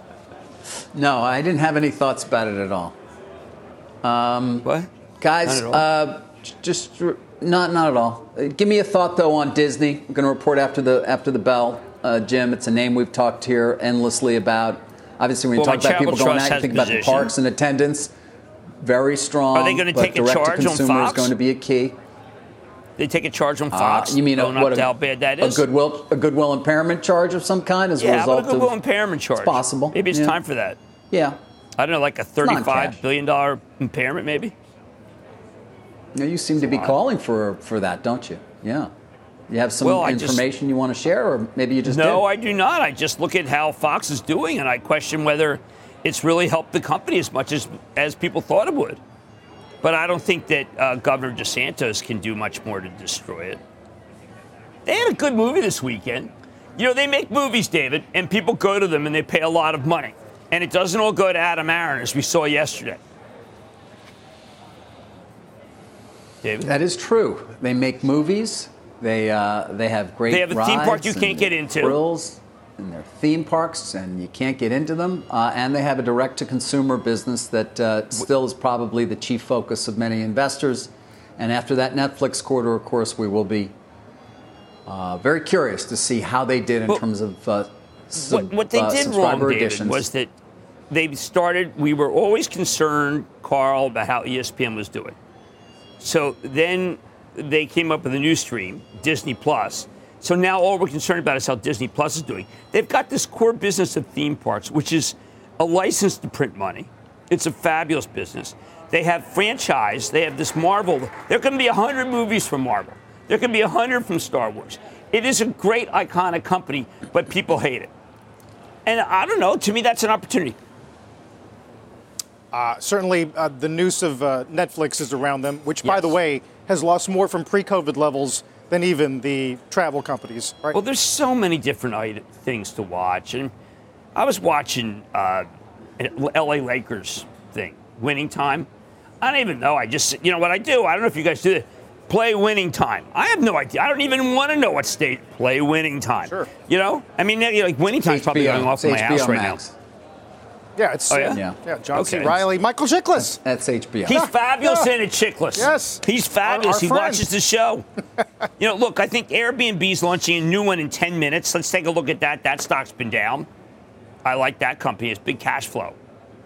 No, I didn't have any thoughts about it at all. What? Guys, all. uh, just r- not not at all. Uh, give me a thought though on Disney. I'm going to report after the after the bell. Uh, Jim, it's a name we've talked here endlessly about. Obviously, when you Well, talk about people going out, you think about the parks and attendance. Very strong. Are they gonna take a to charge on consumer is going to be a key. They take a charge on Uh, Fox. you mean a, what a, how bad that is? a goodwill a goodwill impairment charge of some kind as a yeah, about result a goodwill of impairment charge? possible, Maybe it's yeah. time for that. yeah. I don't know, like a thirty-five billion dollar impairment, maybe. No, you seem to be calling for for that, don't you? Yeah. You have some Well, I just- information you want to share, or maybe you just No, did. I do not. I just look at how Fox is doing, and I question whether it's really helped the company as much as as people thought it would. But I don't think that uh, Governor DeSantis can do much more to destroy it. They had a good movie this weekend. You know, they make movies, David, and people go to them and they pay a lot of money. And it doesn't all go to Adam Aron, as we saw yesterday. David? That is true. They make movies. They uh, they have great. They have a theme park you can't get into. Thrills and their theme parks, and you can't get into them. Uh, and they have a direct-to-consumer business that uh, still is probably the chief focus of many investors. And after that Netflix quarter, of course, we will be uh, very curious to see how they did in Well, terms of uh, sub- what, what they uh, did wrong, David, additions. was that they started. We were always concerned, Carl, about how ESPN was doing. So then they came up with a new stream, Disney Plus. So now all we're concerned about is how Disney Plus is doing. They've got this core business of theme parks, which is a license to print money. It's a fabulous business. They have franchise. They have this Marvel. There can be 100 movies from Marvel. There can be 100 from Star Wars. It is a great, iconic company, but people hate it. And I don't know. To me, that's an opportunity. Uh, certainly, uh, the noose of uh, Netflix is around them, which, by the way, has lost more from pre-COVID levels than even the travel companies. Right? Well, there's so many different ite- things to watch, and I was watching uh, an L.A. Lakers thing, winning time. I don't even know. I just, you know what I do? I don't know if you guys do it. Play winning time. I have no idea. I don't even want to know what state. Play winning time. Sure. You know, I mean, like winning time's probably HBO. going off It's in my house HBO right Max. Yeah, it's Oh, yeah? Yeah. yeah. John C. Okay. Reilly, Michael Chiklis. That's HBO. He's fabulous Yeah. in it, Chiklis. Yes. He's fabulous. Our- our he friend. watches the show. you know, look, I think Airbnb's launching a new one in 10 minutes. Let's take a look at that. That stock's been down. I like that company. It's big cash flow.